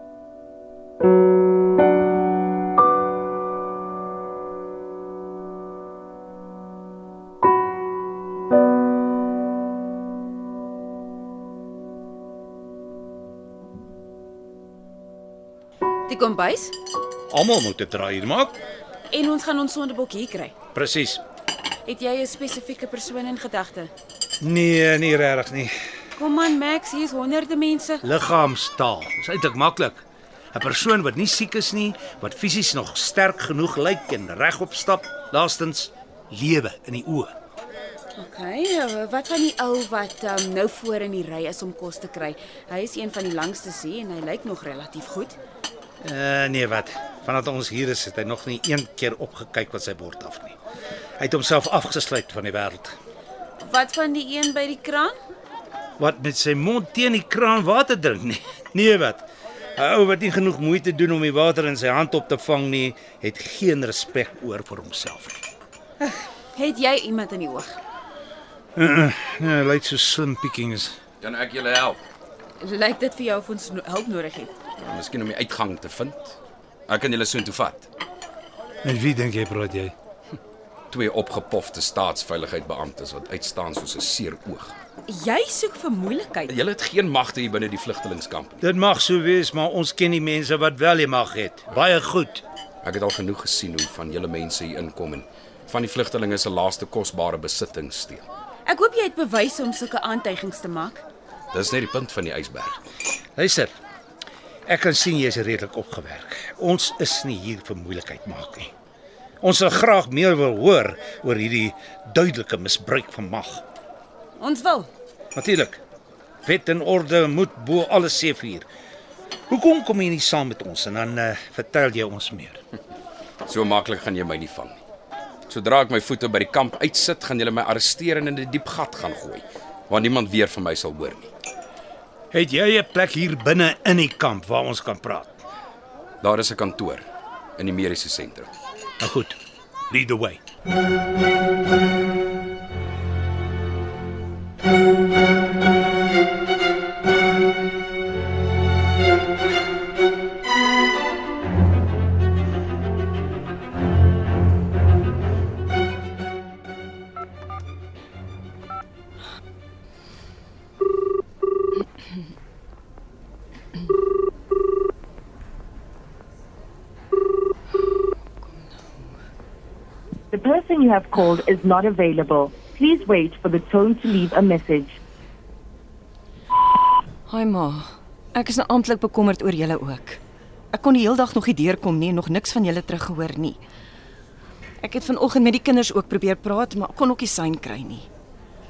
Die kombuis Almal moet 'n draai hier maak. en ons gaan ons sondebok hier kry. Presies. Het jy 'n spesifieke persoon in gedagte? Nee, nie regtig nie. Kom aan Max, hier is honderde mense. Liggaamstaal. Dis eintlik maklik. 'n Persoon wat nie siek is nie, wat fisies nog sterk genoeg lyk en regop stap, laastens lewe in die oë. Okay, eh, wat van die ou wat um, nou voor in die ry is om kos te kry? Hy is een van die langste sê en hy lyk nog relatief goed. Uh, nee, wat? Vandat ons hier is, het hy nog nie een keer opgekyk wat sy bord af nie. Hy het homself afgesluit van die wêreld. Wat van die een by die kraan? Wat met sy mond teen die kraan water drink nie. Nee, wat? 'n Ou wat nie genoeg moeite doen om die water in sy hand op te vang nie, het geen respek oor vir homself nie. Het jy iemand in die oog? Ja, hy lyk so slim pickings. Kan ek julle help? Lyk dit vir jou of ons no- hulp nodig het? Miskien om die uitgang te vind. Ek kan julle soontoe vat. En wie dink jy praat jy? Twee opgepofte staatsveiligheidsbeamptes wat uitstaan soos 'n seer oog. Jy soek vir moeilikheid. Julle het geen magte hier binne die vlugtelingkamp nie. Dit mag so wees, maar ons ken die mense wat wel die mag het. Baie goed. Ek het al genoeg gesien hoe van julle mense hier inkom en van die vlugtelinge se laaste kosbare besitting steel. Ek hoop jy het bewyse om sulke aantuigings te maak. Dis net die punt van die ysberg. Luister. Ek kan sien jy's redelik opgewerk. Ons is nie hier vir moeilikheid maak nie. Ons sal graag meer wil hoor oor hierdie duidelike misbruik van mag. Ons wil. Natuurlik. Wet en orde moet bo alles seëvier. Hoekom kom jy nie saam met ons en dan uh, vertel jy ons meer? So maklik gaan jy my nie vang nie. Sodra ek my voete by die kamp uitsit, gaan julle my arresteer en in 'n die diep gat gaan gooi, waar niemand weer van my sal hoor nie. Het jy 'n plek hier binne in die kamp waar ons kan praat? Daar is 'n kantoor in die mediese sentrum. Nou goed. Lead the way. The person you have called is not available. Please wait for the tone to leave a message. Haai ma. Ek is nou amptelik bekommerd oor julle ook. Ek kon die hele dag nog nie deurkom nie en nog niks van julle teruggehoor nie. Ek het vanoggend met die kinders ook probeer praat, maar kon ook nie sein kry nie.